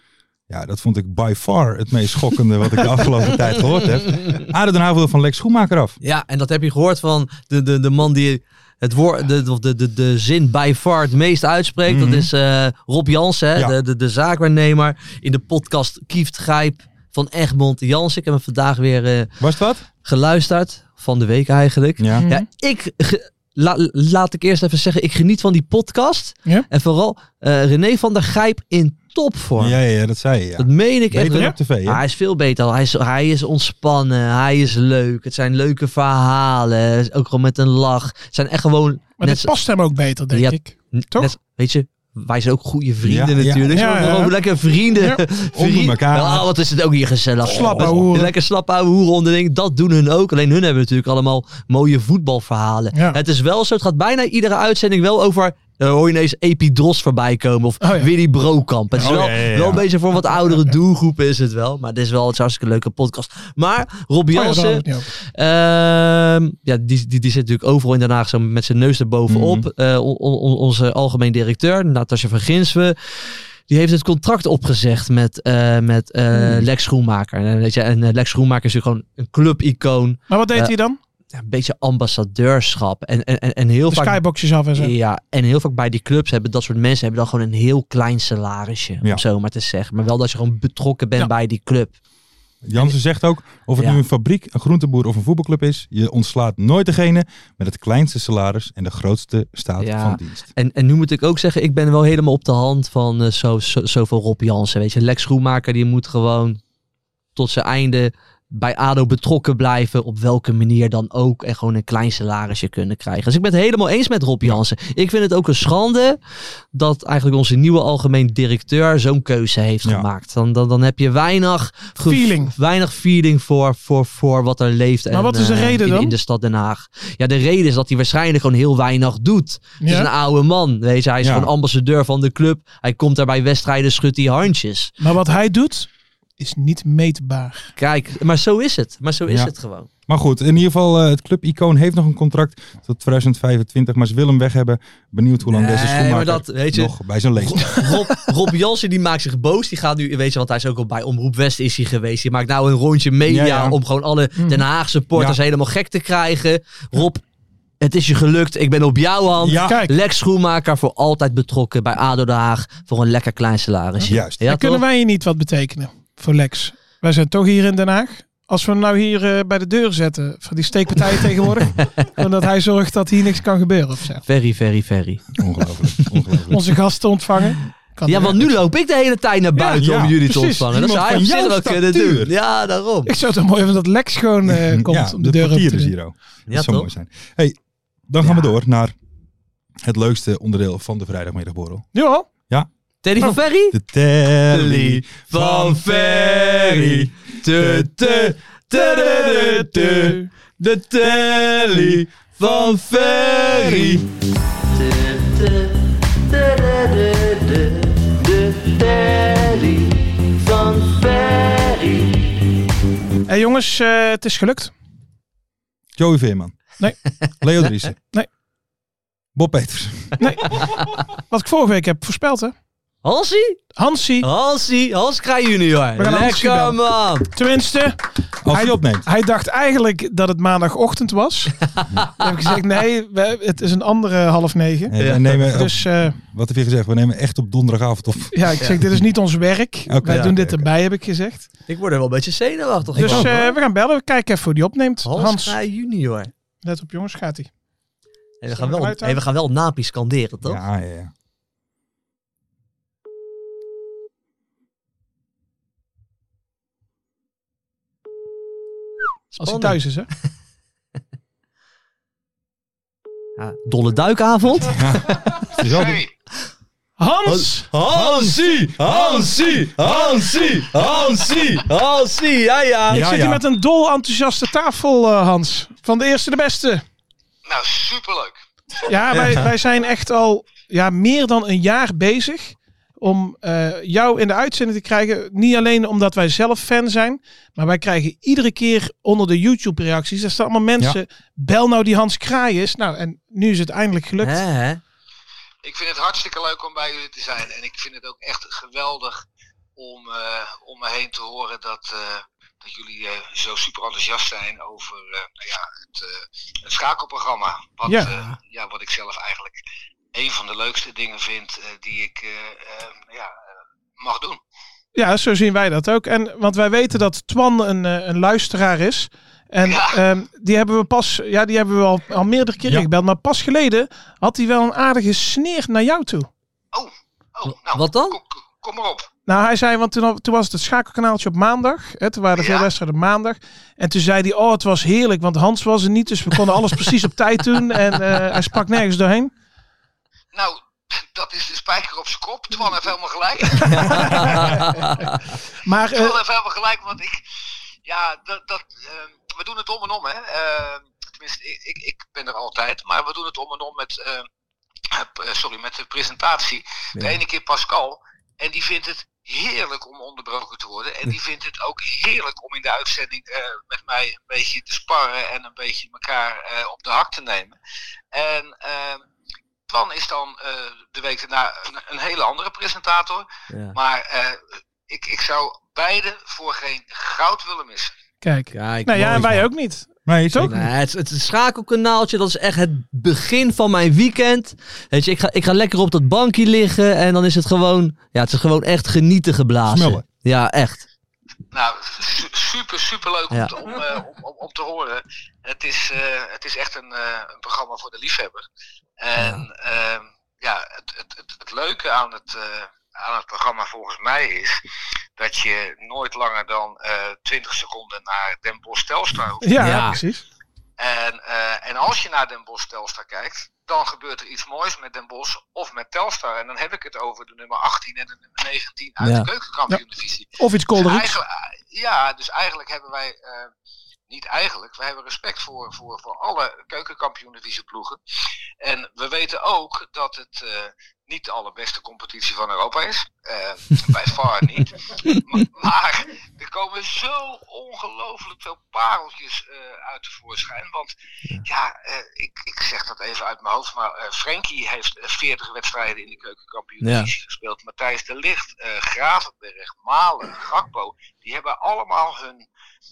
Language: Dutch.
Ja, dat vond ik by far het meest schokkende wat ik de afgelopen tijd gehoord heb. ADO Den Haag wil van Lex Schoenmaker af. Ja, en dat heb je gehoord van de, de, de man die het woord, de, of de, de, de zin by far het meest uitspreekt. Mhm. Dat is eh, Rob Jansen, hè, Ja. de, de, de zaakwaarnemer in de podcast Kieft Gijp van Egmond Jansen. Ik heb hem vandaag weer eh, Was het wat? geluisterd, van de week eigenlijk. Ja. Mhm. Ja, ik... ge- la- laat ik eerst even zeggen, ik geniet van die podcast. Ja. En vooral eh, René van der Gijp in topvorm. Ja, ja, dat zei je. Ja. Dat meen ik echt. Beter op tv. Ah, Hè? hij is veel beter. al. Hij is, hij is ontspannen. Hij is leuk. Het zijn leuke verhalen. Ook gewoon met een lach. Het zijn echt gewoon. Maar net dat past hem ook beter, denk Ja. ik. zo- toch? net- weet je, wij zijn ook goede vrienden Ja, ja. natuurlijk. Ja, Zo, ja. Gewoon lekker vrienden. Ja, onder elkaar. Ah, wat is het ook hier gezellig. Slappe Oh, hoeren. Lekker slappe ouwe hoeren onderling. Dat doen hun ook. Alleen hun hebben natuurlijk allemaal mooie voetbalverhalen. Ja. Het is wel zo. Het gaat bijna iedere uitzending wel over. eh, hoor je ineens Epidros voorbij komen of Oh, ja. Willy Brokamp. Het is Oh, wel, ja, ja, ja. wel een beetje voor wat oudere doelgroepen is het wel. Maar het is wel het is een hartstikke leuke podcast. Maar Rob Oh ja, daar Jansen, hadden we het niet over. Ehm, ja, die, die, die zit natuurlijk overal in Den Haag zo met zijn neus erbovenop. Mhm. Eh, on- on- onze algemeen directeur, Natasja van Ginswe. Die heeft het contract opgezegd met, eh, met eh, Mhm. Lex Schoenmaker. En, weet je, en eh, Lex Schoenmaker is natuurlijk gewoon een clubicoon. Maar wat deed Ja. hij dan? Ja, Een beetje ambassadeurschap. En, en, en- en heel De vaak... skyboxjes af en zo. Ja, en heel vaak bij die clubs hebben dat soort mensen hebben dan gewoon een heel klein salarisje, Ja. om zo maar te zeggen. Maar wel dat je gewoon betrokken bent Ja. bij die club. Jansen zegt ook, of het Ja. nu een fabriek, een groenteboer of een voetbalclub is, je ontslaat nooit degene met het kleinste salaris en de grootste staat Ja. van dienst. En, en nu moet ik ook zeggen, ik ben wel helemaal op de hand van eh, zo, zo, zoveel Rob Jansen. Weet je, Lex Schoenmaker die moet gewoon tot zijn einde bij ADO betrokken blijven. Op welke manier dan ook. En gewoon een klein salarisje kunnen krijgen. Dus ik ben het helemaal eens met Rob Jansen. Ik vind het ook een schande dat eigenlijk onze nieuwe algemeen directeur zo'n keuze heeft Ja. gemaakt. Dan, dan, dan heb je weinig gev- Feeling. Weinig feeling voor, voor, voor wat er leeft. Maar en, wat is de eh, reden in, dan? In de stad Den Haag. Ja, de reden is dat hij waarschijnlijk gewoon heel weinig doet. Het Ja. is een oude man. Weet je. Hij is Ja. gewoon ambassadeur van de club. Hij komt daar bij wedstrijden, schudt die handjes. Maar wat hij doet, is niet meetbaar. Kijk, maar zo is het. Maar zo is Ja. het gewoon. Maar goed, in ieder geval, eh, het clubicoon heeft nog een contract tot 2025, maar ze willen hem weg hebben. Benieuwd hoe lang Nee, deze maar schoenmaker dat, weet je- nog bij zijn leeftijd. Rob, Rob Jansen die maakt zich boos. Die gaat nu, weet je, want hij is ook al bij Omroep West is hij geweest. Die maakt nou een rondje media Ja, ja. om gewoon alle Den Haag supporters Ja. helemaal gek te krijgen. Rob, het is je gelukt. Ik ben op jouw hand. Ja. Kijk, Lex Schoenmaker voor altijd betrokken bij ADO Den Haag voor een lekker klein salaris. Juist. Ja, dan kunnen toch? wij hier niet wat betekenen voor Lex. Wij zijn toch hier in Den Haag. Als we hem nou hier eh, bij de deur zetten van die steekpartijen tegenwoordig. Omdat hij zorgt dat hier niks kan gebeuren of zo. Very, very, very. Ongelooflijk. ongelooflijk. Onze gasten ontvangen. Kan Ja, niet. want nu loop ik de hele tijd naar buiten ja, om jullie precies. te ontvangen. Dat zou Iemand hij op van zich jouw wel kunnen statuur. doen. Ja, daarom. Ik zou het wel mooi vinden dat Lex gewoon eh, komt ja, om de, deur open portier te is doen. hier ook. Dat Ja, zou mooi toch? zijn. hey, dan gaan we door naar het leukste onderdeel van de vrijdagmiddagborrel. Nu al? Teddy van Ferry? De telly van Ferry. Te, te, te, te, te, te. De telly van Ferry. Te, te, te, te, te, te. hey, jongens, eh, het is gelukt. Joey Veerman. Nee. Leo Driessen. Nee. Bob Peters. Wat ik vorige week heb voorspeld, hè. Hansie? Hansi, Oh. Hansie, Hans Kraaij junior. We gaan Hansie Lekker bellen. man. tenminste, Als hij Hij- het opneemt. hij dacht eigenlijk dat het maandagochtend was. Toen heb ik gezegd, nee, we- het is een andere half negen. En we nemen, Dus eh, Wat heb je gezegd? We nemen echt op donderdagavond op. ja, ik zeg, dit is niet ons werk. Oké, Wij ja, doen oké, dit erbij, heb ik gezegd. Ik word er wel een beetje zenuwachtig Dus van, eh, hoor. we gaan bellen. We kijken even hoe die opneemt. Hans, Hans Kraaij junior. let op jongens, gaat hij. Hey, we, Zullen gaan we wel, eruit hey, we gaan wel Napi scanderen, toch? Ja, ja, ja. Als hij Spannend. thuis is, hè. Ja, dolle duikavond. Het is wel- Hans! Hansie! Hansie! Hansie! Hansie! Hansie! Ja, ja. Ik Ja, zit ja. hier met een dol enthousiaste tafel, eh, Hans. Van de eerste de beste. Nou, superleuk. Ja, wij, wij zijn echt al ja, meer dan een jaar bezig om eh, jou in de uitzending te krijgen. Niet alleen omdat wij zelf fan zijn, maar wij krijgen iedere keer onder de YouTube-reacties. Er staan allemaal mensen, bel nou die Hans Kraai is. Nou, en nu is het eindelijk gelukt. Hè, hè? Ik vind het hartstikke leuk om bij jullie te zijn. En ik vind het ook echt geweldig om, eh, om me heen te horen dat, eh, dat jullie eh, zo super enthousiast zijn over eh, nou ja, het, eh, het schakelprogramma. Wat, Ja. ja. ja, wat ik zelf eigenlijk een van de leukste dingen vind eh, die ik eh, eh, ja, eh, mag doen. Ja, zo zien wij dat ook. En, want wij weten dat Twan een, eh, een luisteraar is. En Ja. ehm, die hebben we pas, ja, die hebben we al, al meerdere keren Ja. gebeld. Maar pas geleden had hij wel een aardige sneer naar jou toe. Oh, Wa- oh nou, wat dan? Kom, kom- kom maar op. Nou, hij zei, want toen, al- toen was het het schakelkanaaltje op maandag. Hè, toen waren er veel Ja. wedstrijden op maandag. En toen zei hij, oh, het was heerlijk, want Hans was er niet. Dus we konden alles precies op tijd doen. En eh, hij sprak nergens doorheen. Nou, dat is de spijker op zijn kop. Twan heeft helemaal gelijk. Maar Ik eh, wil even helemaal gelijk, want ik. Ja, dat, dat, ehm, we doen het om en om, hè. Ehm, tenminste, ik, ik, ik ben er altijd, maar we doen het om en om met. ehm, eh, p- eh, sorry, met de presentatie. De ene keer Pascal. En die vindt het heerlijk om onderbroken te worden. En die vindt het ook heerlijk om in de uitzending eh, met mij een beetje te sparren en een beetje elkaar eh, op de hak te nemen. En ehm Twan is dan eh, de week daarna een, een hele andere presentator. Ja. Maar eh, ik, ik zou beide voor geen goud willen missen. kijk, Kijk, nou ja, mooi, en wij man. ook niet. Nee, Toch? zeker Nee, niet. het, het schakelkanaaltje, dat is echt het begin van mijn weekend. Weet je, ik ga, ik ga lekker op dat bankje liggen en dan is het gewoon, ja, het is gewoon echt genieten geblazen. Smullen. Ja, echt. Nou, su- super, super leuk om, Ja. te, om, eh, om, om, om te horen. Het is, eh, het is echt een, eh, een programma voor de liefhebber. En ja, ja het, het, het, het leuke aan het, eh, aan het programma volgens mij is dat je nooit langer dan eh 20 seconden naar Den Bosch Telstra hoeft. Ja, Ja. precies. En, eh, en als je naar Den Bosch Telstar kijkt, dan gebeurt er iets moois met Den Bosch of met Telstar. En dan heb ik het over de nummer 18 en de nummer 19 uit Ja. de keukenkampioen-divisie. Of iets Dus kolderieks. eigenlijk- ja, dus eigenlijk hebben wij, eh, niet eigenlijk, wij hebben respect voor, voor, voor alle keukenkampioen-divisie ploegen. En we weten ook dat het eh, niet de allerbeste competitie van Europa is. Eh, bij far niet. Maar, maar er komen zo ongelooflijk veel pareltjes eh, uit te voorschijn. Want ja, eh, ik, ik zeg dat even uit mijn hoofd, maar eh Frenkie heeft eh, 40 wedstrijden in de keukenkampioen-divisie gespeeld. Matthijs de Ligt, eh, Gravenberg, Malen, Gakpo, die hebben allemaal hun,